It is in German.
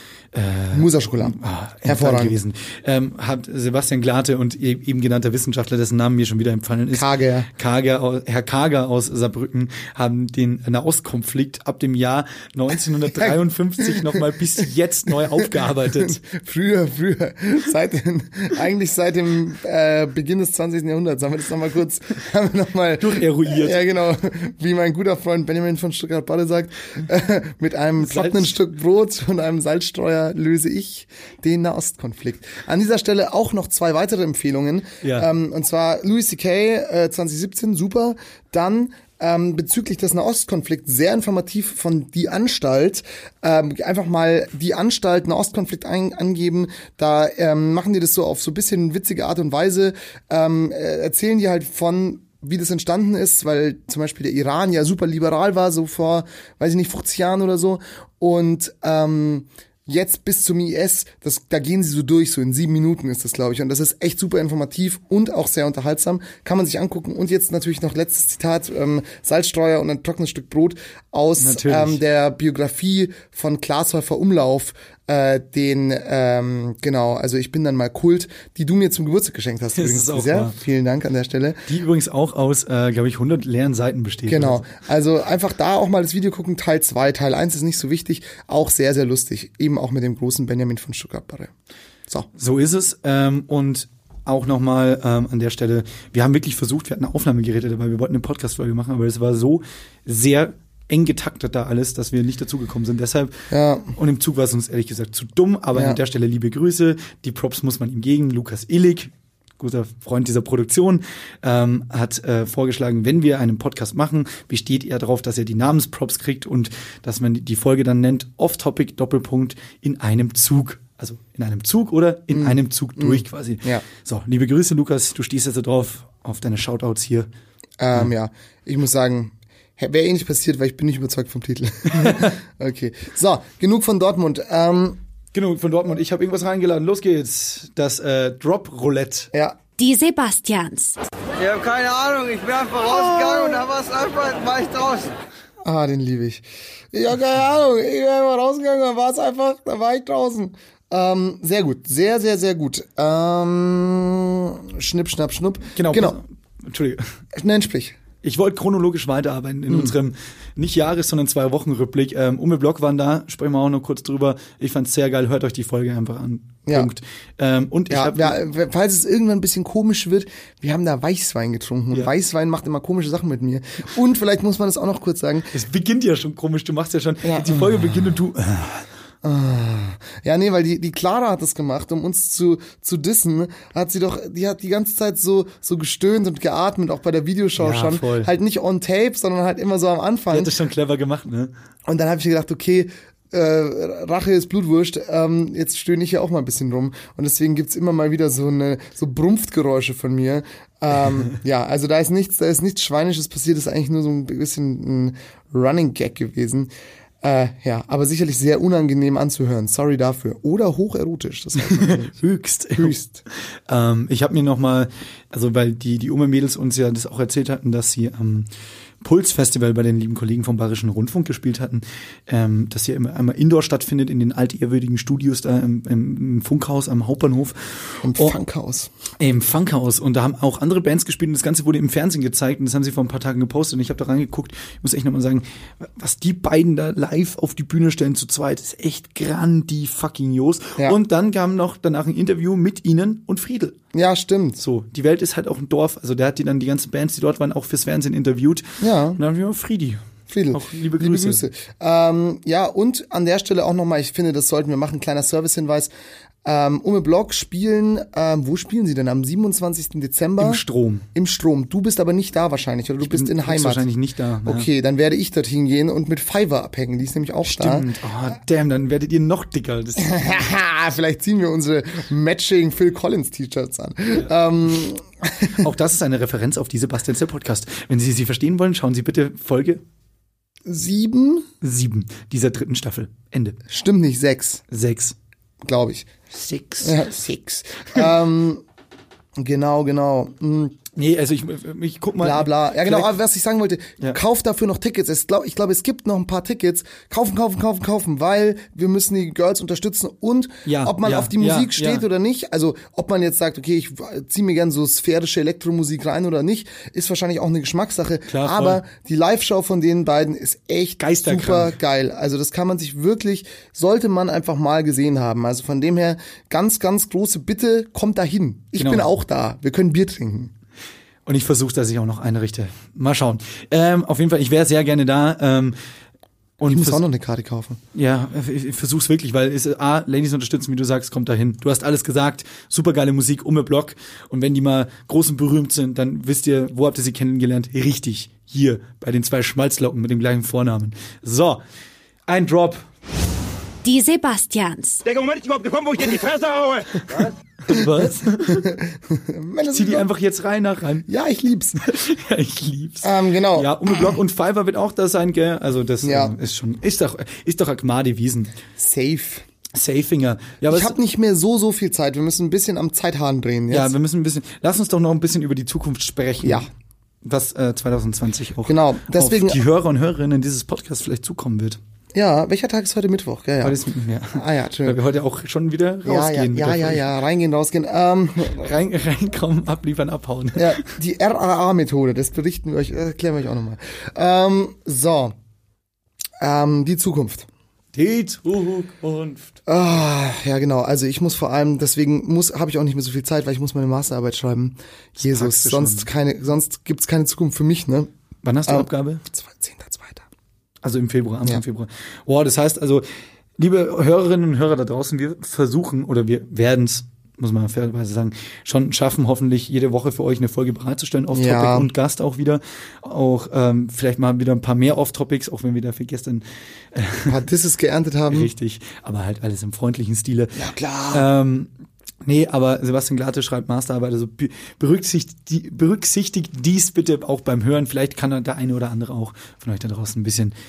Musa-Schokolade. ah, hervorragend Hervorragend. gewesen, ähm, hat Sebastian Glate und e- eben genannter Wissenschaftler, dessen Namen mir schon wieder empfallen ist, Kager. Kager, au- Herr Kager aus Saarbrücken, haben den Nahostkonflikt ab dem Jahr 1953 nochmal bis jetzt neu aufgearbeitet. Früher, früher, seit den, eigentlich seit dem äh, Beginn des 20. Jahrhunderts haben wir das nochmal kurz, haben wir nochmal Durcheruiert. Ja, genau. Wie mein guter Freund Benjamin von Stuttgart-Barre sagt, äh, mit einem trockenen Stück Brot und einem Salzstreuer löse ich den Nahostkonflikt. An dieser Stelle auch noch zwei weitere Empfehlungen. Ja. Ähm, und zwar Louis C.K. Äh, 2017, super. Dann ähm, bezüglich des Nahostkonflikts sehr informativ von Die Anstalt. Ähm, einfach mal Die Anstalt Nahostkonflikt ein, angeben. Da ähm, machen die das so auf so ein bisschen witzige Art und Weise. Ähm, äh, erzählen die halt von wie das entstanden ist, weil zum Beispiel der Iran ja super liberal war, so vor, weiß ich nicht, 50 Jahren oder so. Und ähm, jetzt bis zum IS, das, da gehen sie so durch, so in sieben Minuten ist das, glaube ich. Und das ist echt super informativ und auch sehr unterhaltsam. Kann man sich angucken. Und jetzt natürlich noch letztes Zitat, ähm, Salzstreuer und ein trockenes Stück Brot aus Natürlich. ähm, der Biografie von Glashäufer Umlauf, äh, den, ähm, genau, also ich bin dann mal Kult, die du mir zum Geburtstag geschenkt hast. Das Übrigens, ist auch sehr. wahr. Vielen Dank an der Stelle. Die übrigens auch aus, äh, glaube ich, 100 leeren Seiten besteht. Genau. Also, Also einfach da auch mal das Video gucken, Teil 2, Teil 1 ist nicht so wichtig, auch sehr, sehr lustig. Eben auch mit dem großen Benjamin von Stuttgart-Barre. So. So ist es. Ähm, und auch nochmal ähm, an der Stelle, wir haben wirklich versucht, wir hatten Aufnahmegeräte dabei, wir wollten eine Podcast-Folge machen, aber es war so sehr eng getaktet da alles, dass wir nicht dazugekommen sind. Deshalb, Ja. und im Zug war es uns ehrlich gesagt zu dumm, aber Ja. an der Stelle liebe Grüße. Die Props muss man ihm gegen. Lukas Illig, guter Freund dieser Produktion, ähm, hat äh, vorgeschlagen, wenn wir einen Podcast machen, besteht er darauf, dass er die Namensprops kriegt und dass man die Folge dann nennt Off-Topic Doppelpunkt in einem Zug. Also in einem Zug oder in einem Zug durch quasi. Ja. So, liebe Grüße, Lukas. Du stehst jetzt da drauf auf deine Shoutouts hier. Ähm, ja. ich muss sagen, wäre eh nicht passiert, weil ich bin nicht überzeugt vom Titel. okay. So, genug von Dortmund. Ähm, Genau, von Dortmund. Ich habe irgendwas reingeladen. Los geht's. Das äh, Drop-Roulette. ja, Die Sebastians. Ich habe keine Ahnung, ich bin einfach rausgegangen und da war es einfach, war ich draußen. ah, den liebe ich. Ich habe keine Ahnung, ich bin einfach rausgegangen, dann war es einfach, da war ich draußen. Ähm, sehr gut, sehr, sehr, sehr gut. Ähm, schnipp, schnapp, schnupp. Genau. Entschuldigung. Nenn sprich. Ich wollte chronologisch weiterarbeiten Mhm. in unserem nicht Jahres, sondern zwei Wochen Rückblick. Ähm, Umme Block waren da, sprechen wir auch noch kurz drüber. Ich fand's sehr geil, hört euch die Folge einfach an. Ja. Punkt. Ähm, und ich Ja, hab, ja, falls es irgendwann ein bisschen komisch wird, wir haben da Weißwein getrunken und Ja. Weißwein macht immer komische Sachen mit mir. Und vielleicht muss man das auch noch kurz sagen. es beginnt ja schon komisch, du machst ja schon, Ja. die Folge beginnt und du, äh, Ja, nee, weil die, die Clara hat das gemacht, um uns zu, zu dissen, hat sie doch, die hat die ganze Zeit so, so gestöhnt und geatmet, auch bei der Videoshow Ja, schon. voll. Halt nicht on tape, sondern halt immer so am Anfang. hat das schon clever gemacht, ne? Und dann habe ich gedacht, okay, äh, Rache ist Blutwurst, ähm, jetzt stöhne ich hier auch mal ein bisschen rum. Und deswegen gibt's immer mal wieder so eine so Brumpftgeräusche von mir. Ähm, ja, also da ist nichts, da ist nichts Schweinisches passiert, das ist eigentlich nur so ein bisschen ein Running Gag gewesen. Äh, ja, aber sicherlich sehr unangenehm anzuhören. Sorry dafür. Oder hocherotisch. Das weiß man nicht. Höchst. Höchst. Ähm, ich habe mir nochmal, also weil die, die Umme-Mädels uns ja das auch erzählt hatten, dass sie am Puls-Festival bei den lieben Kollegen vom Bayerischen Rundfunk gespielt hatten, ähm, das hier immer einmal Indoor stattfindet in den altehrwürdigen Studios da im, im, im Funkhaus am Hauptbahnhof. Im Oh. Funkhaus. Im Funkhaus und da haben auch andere Bands gespielt und das Ganze wurde im Fernsehen gezeigt und das haben sie vor ein paar Tagen gepostet und ich habe da reingeguckt. Ich muss echt nochmal sagen, was die beiden da live auf die Bühne stellen zu zweit, ist echt grandifuckingos. Ja. Und dann kam noch danach ein Interview mit ihnen und Friedel. Ja, stimmt. So, die Welt ist halt auch ein Dorf. Also der hat die dann die ganzen Bands, die dort waren, auch fürs Fernsehen interviewt. Ja. Und dann haben wir auch Friedi. Friedel. Auch liebe Grüße. Ähm, ja, und an der Stelle auch nochmal, ich finde, das sollten wir machen, kleiner Servicehinweis. Ähm, Ume Block spielen, ähm, wo spielen sie denn? Am 27. Dezember? Im Strom. Im Strom. Du bist aber nicht da wahrscheinlich, oder du bist bin in Heimat. höchstwahrscheinlich nicht da, ne? ja. Okay, dann werde ich dorthin gehen und mit Fiverr abhängen. Die ist nämlich auch Stimmt. Oh, damn, dann werdet ihr noch dicker. Das da. Haha, Vielleicht ziehen wir unsere Matching Phil Collins T-Shirts an. Ähm, auch das ist eine Referenz auf die Sebastian Zell Podcast. Wenn Sie sie verstehen wollen, schauen Sie bitte Folge sieben? 7 dieser dritten Staffel. Ende. Stimmt nicht, sechs, 6. glaube ich. Six. Ja, sechs. ähm, genau, genau. Mhm. Nee, also ich, ich guck mal. Bla bla. Ja, genau, Vielleicht- aber was ich sagen wollte, Ja. kauft dafür noch Tickets. Es glaub, ich glaube, es gibt noch ein paar Tickets. Kaufen, kaufen, kaufen, kaufen, weil wir müssen die Girls unterstützen und Ja, ob man ja, auf die ja, Musik steht ja. oder nicht, also ob man jetzt sagt, okay, ich ziehe mir gern so sphärische Elektromusik rein oder nicht, ist wahrscheinlich auch eine Geschmackssache. Klar, voll. aber die Live-Show von den beiden ist echt Geisterkrank. super geil. Also das kann man sich wirklich, sollte man einfach mal gesehen haben. Also von dem her, ganz, ganz große Bitte, kommt da hin. Ich Genau. bin auch da. Wir können Bier trinken. Und ich versuche, dass ich auch noch einrichte. Mal schauen. Ähm, auf jeden Fall, ich wäre sehr gerne da. Ähm, Und Ich muss vers- auch noch eine Karte kaufen. ja, ich, ich versuch's wirklich, weil es, A, Ladies unterstützen, wie du sagst, kommt dahin. Du hast alles gesagt, supergeile Musik, umme Block. Und wenn die mal groß und berühmt sind, dann wisst ihr, wo habt ihr sie kennengelernt? Richtig, hier, bei den zwei Schmalzlocken mit dem gleichen Vornamen. So, ein Drop. Die Sebastians. Der Moment ist überhaupt gekommen, wo ich dir in die Fresse haue. Was? Männer Zieh sind die so- einfach jetzt rein nach rein. Ja, ich lieb's. Ja, ich lieb's. ähm, genau. Ja, Umme Block und Fiverr wird auch da sein, gell? Also das Ja. ähm, ist schon, ist doch, ist doch Akmadi Wiesen. Safe. Safinger. Ja, aber Ich es- habe nicht mehr so, so viel Zeit. Wir müssen ein bisschen am Zeithahn drehen jetzt. ja, wir müssen ein bisschen, lass uns doch noch ein bisschen über die Zukunft sprechen. Ja. Was äh, 2020 auch Genau, deswegen- auf die Hörer und Hörerinnen dieses Podcasts vielleicht zukommen wird. ja, welcher Tag ist heute Mittwoch? Ja, ja. Weil, das, ja, Ah ja, weil wir Entschuldigung. heute auch schon wieder Ja, ja, rausgehen. ja, wieder ja, ja, reingehen, rausgehen. Ähm, Rein, reinkommen, abliefern, abhauen. ja, die RAA-Methode, das berichten wir euch, äh, erklären wir euch auch nochmal. Ähm, so, ähm, die Zukunft. Die Zukunft. Ah, ja, genau. Also ich muss vor allem, deswegen muss, habe ich auch nicht mehr so viel Zeit, weil ich muss meine Masterarbeit schreiben. Jesus, packst du sonst schon. keine, sonst gibt's keine Zukunft für mich, ne? Wann hast du Ähm, Abgabe? 10.2. Also im Februar, Anfang Ja. Februar. Wow, das heißt also, liebe Hörerinnen und Hörer da draußen, wir versuchen oder wir werden es, muss man fairerweise sagen, schon schaffen, hoffentlich jede Woche für euch eine Folge bereitzustellen, Off-Topic Ja. und Gast auch wieder. Auch ähm, vielleicht mal wieder ein paar mehr Off-Topics, auch wenn wir dafür gestern Ein paar Disses geerntet haben. richtig, aber halt alles im freundlichen Stile. Hm. Ja, klar. Ähm, nee, aber Sebastian Glatte schreibt Masterarbeit, also be- berücksichtigt, die, berücksichtigt dies bitte auch beim Hören. Vielleicht kann der eine oder andere auch von euch da draußen ein bisschen